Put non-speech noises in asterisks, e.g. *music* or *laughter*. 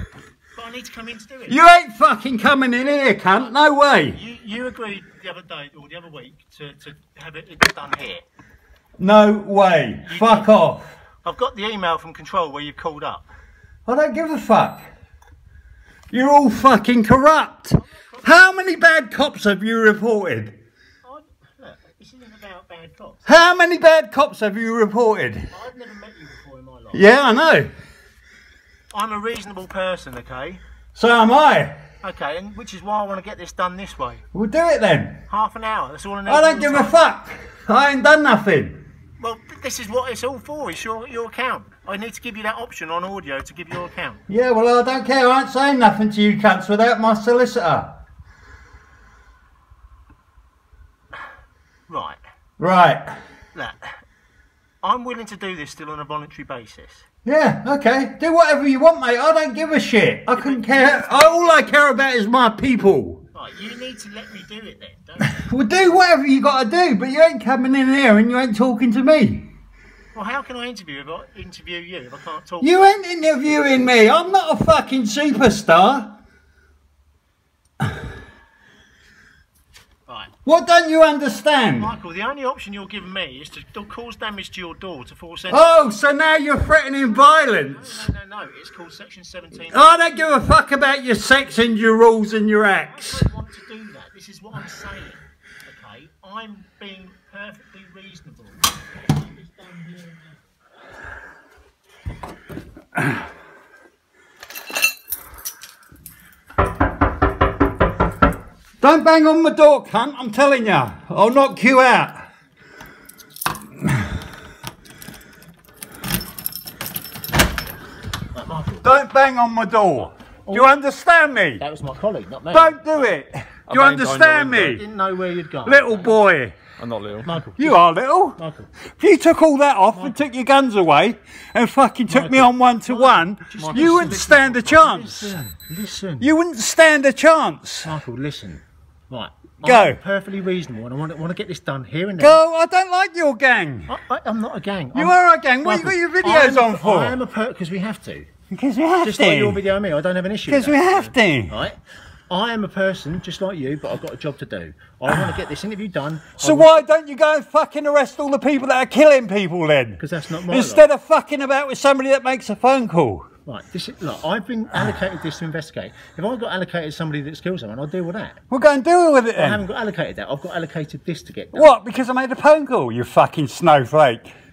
But I need to come in to do it. You ain't fucking coming in here, cunt. No way. You, you agreed the other day or the other week to, to have it done here. No way. Fuck off. I've got the email from control where you've called up. I don't give a fuck. You're all fucking corrupt. How many bad cops have you reported? I, look, this isn't about bad cops. How many bad cops have you reported? I've never met you before in my life. Yeah, I know. I'm a reasonable person, okay? So am I. Okay, and which is why I want to get this done this way. We'll do it then. Half an hour. That's all I need. I don't give a fuck. I ain't done nothing. Well, this is what it's all for. It's your your account. I need to give you that option on audio to give your account. Yeah, well, I don't care. I ain't saying nothing to you cunts without my solicitor. Right. Look, I'm willing to do this still on a voluntary basis. Yeah, okay. Do whatever you want, mate. I don't give a shit. I couldn't care. All I care about is my people. Right, you need to let me do it then, don't *laughs* you? Well, do whatever you got to do, but you ain't coming in here and you ain't talking to me. well, how can I interview if I interview you if I can't talk? You ain't interviewing me. I'm not a fucking superstar. Right. What don't you understand? Michael, the only option you're giving me is to cause damage to your door to force entry. Oh, so now you're threatening violence. No, no, no. It's called Section 17. I don't give a fuck about your sex and your rules and your acts. I don't want to do that. This is what I'm saying. Okay, I'm being perfectly reasonable. *coughs* *clears throat* Don't bang on my door, cunt. I'm telling you. I'll knock you out. Don't bang on my door. Do you understand me? that was my colleague, not me. Don't do it. Do you understand me? I didn't know where you'd gone. Little boy. I'm not little. Michael, You are little. Michael, If you took all that off and took your guns away and fucking took me on one to one, you wouldn't stand a chance. listen, listen. You wouldn't stand a chance. Michael, listen. Right. Go. I'm perfectly reasonable and I want to, want to get this done here and now. Go, I don't like your gang. I, I'm not a gang. You I'm, are a gang. What you got your videos on for? I am a per because we have to. Because we have Just like your video of me, I don't have an issue. Because we have to. Right? I am a person just like you, but I've got a job to do. I want to get this interview done. So why don't you go and fucking arrest all the people that are killing people then? Because that's not my Instead of fucking about with somebody that makes a phone call. Right, this is, look, I've been allocated this to investigate. If I got allocated somebody that kills someone, I'll deal with that. We'll go and deal with it I haven't got allocated that. I've got allocated this to get done. What? Because I made a phone call, you fucking snowflake.